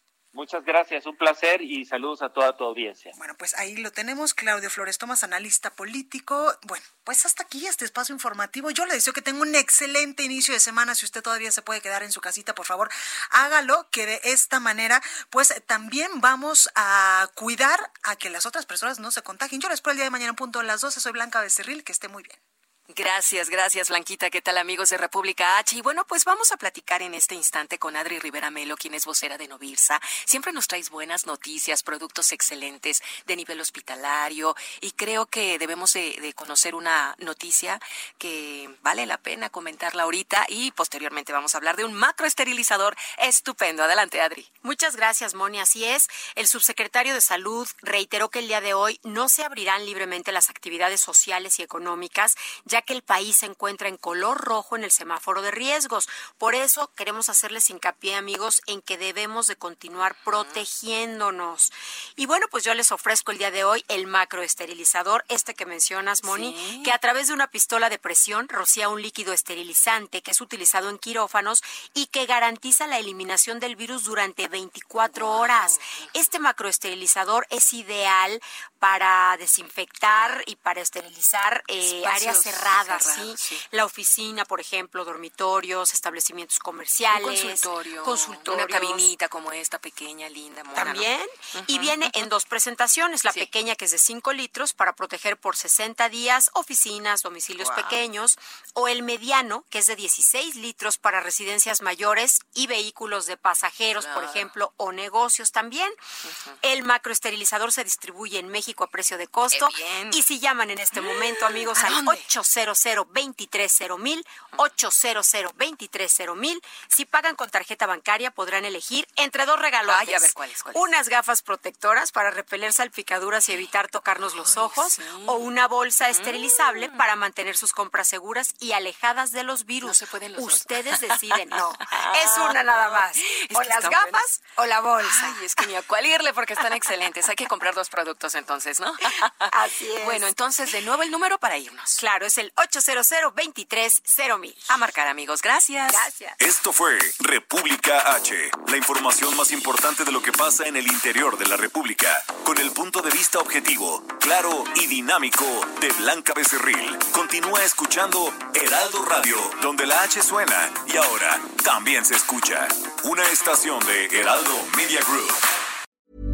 Muchas gracias, un placer y saludos a toda tu audiencia. Bueno, pues ahí lo tenemos, Claudio Flores Tomás, analista político. Bueno, pues hasta aquí este espacio informativo. Yo le deseo que tenga un excelente inicio de semana. Si usted todavía se puede quedar en su casita, por favor, hágalo, que de esta manera, pues también vamos a cuidar a que las otras personas no se contagien. Yo les espero el día de mañana punto a las 12. Soy Blanca Becerril, que esté muy bien. Gracias, gracias Blanquita. ¿Qué tal amigos de República H? Y bueno, pues vamos a platicar en este instante con Adri Rivera Melo, quien es vocera de Novirsa. Siempre nos traes buenas noticias, productos excelentes de nivel hospitalario y creo que debemos de, conocer una noticia que vale la pena comentarla ahorita y posteriormente vamos a hablar de un macroesterilizador estupendo. Adelante, Adri. Muchas gracias, Moni. Así es. El subsecretario de Salud reiteró que el día de hoy no se abrirán libremente las actividades sociales y económicas, ya ya que el país se encuentra en color rojo en el semáforo de riesgos. Por eso queremos hacerles hincapié, amigos, en que debemos de continuar protegiéndonos. Y bueno, pues yo les ofrezco el día de hoy el macroesterilizador, este que mencionas, Moni, que a través de una pistola de presión rocía un líquido esterilizante que es utilizado en quirófanos y que garantiza la eliminación del virus durante 24 horas. Este macroesterilizador es ideal para desinfectar y para esterilizar eh, áreas cerradas, ¿sí? La oficina, por ejemplo, dormitorios, establecimientos comerciales, consultorio, consultorios. una cabinita como esta pequeña, linda, mona, También. ¿no? Y viene en dos presentaciones, la Sí. pequeña que es de 5 litros para proteger por 60 días oficinas, domicilios pequeños, o el mediano que es de 16 litros para residencias mayores y vehículos de pasajeros, por ejemplo, o negocios también. El macroesterilizador se distribuye en México a precio de costo. Y si llaman en este momento, amigos, ¿A al dónde? 800 230 mil, 800 230 mil, si pagan con tarjeta bancaria podrán elegir entre dos regalos. Ay, a ver, ¿cuáles, cuáles? Unas gafas protectoras para repeler salpicaduras y evitar tocarnos los ojos, o una bolsa esterilizable para mantener sus compras seguras y alejadas de los virus. Mm. No se pueden los dos. Ustedes deciden, no. Es una nada más. Es o las gafas buenas. o la bolsa. Ay, es que ni a cuál irle porque están excelentes. Hay que comprar dos productos entonces, ¿no? Así es. Bueno, entonces de nuevo el número para irnos. Claro, es el 800 23 mil. A marcar, amigos. Gracias. Gracias. Esto fue República H, la información más importante de lo que pasa en el interior de la República, con el punto de vista objetivo, claro y dinámico de Blanca Becerril. Continúa escuchando Heraldo Radio, donde la H suena y ahora también se escucha. Una estación de Heraldo Media Group.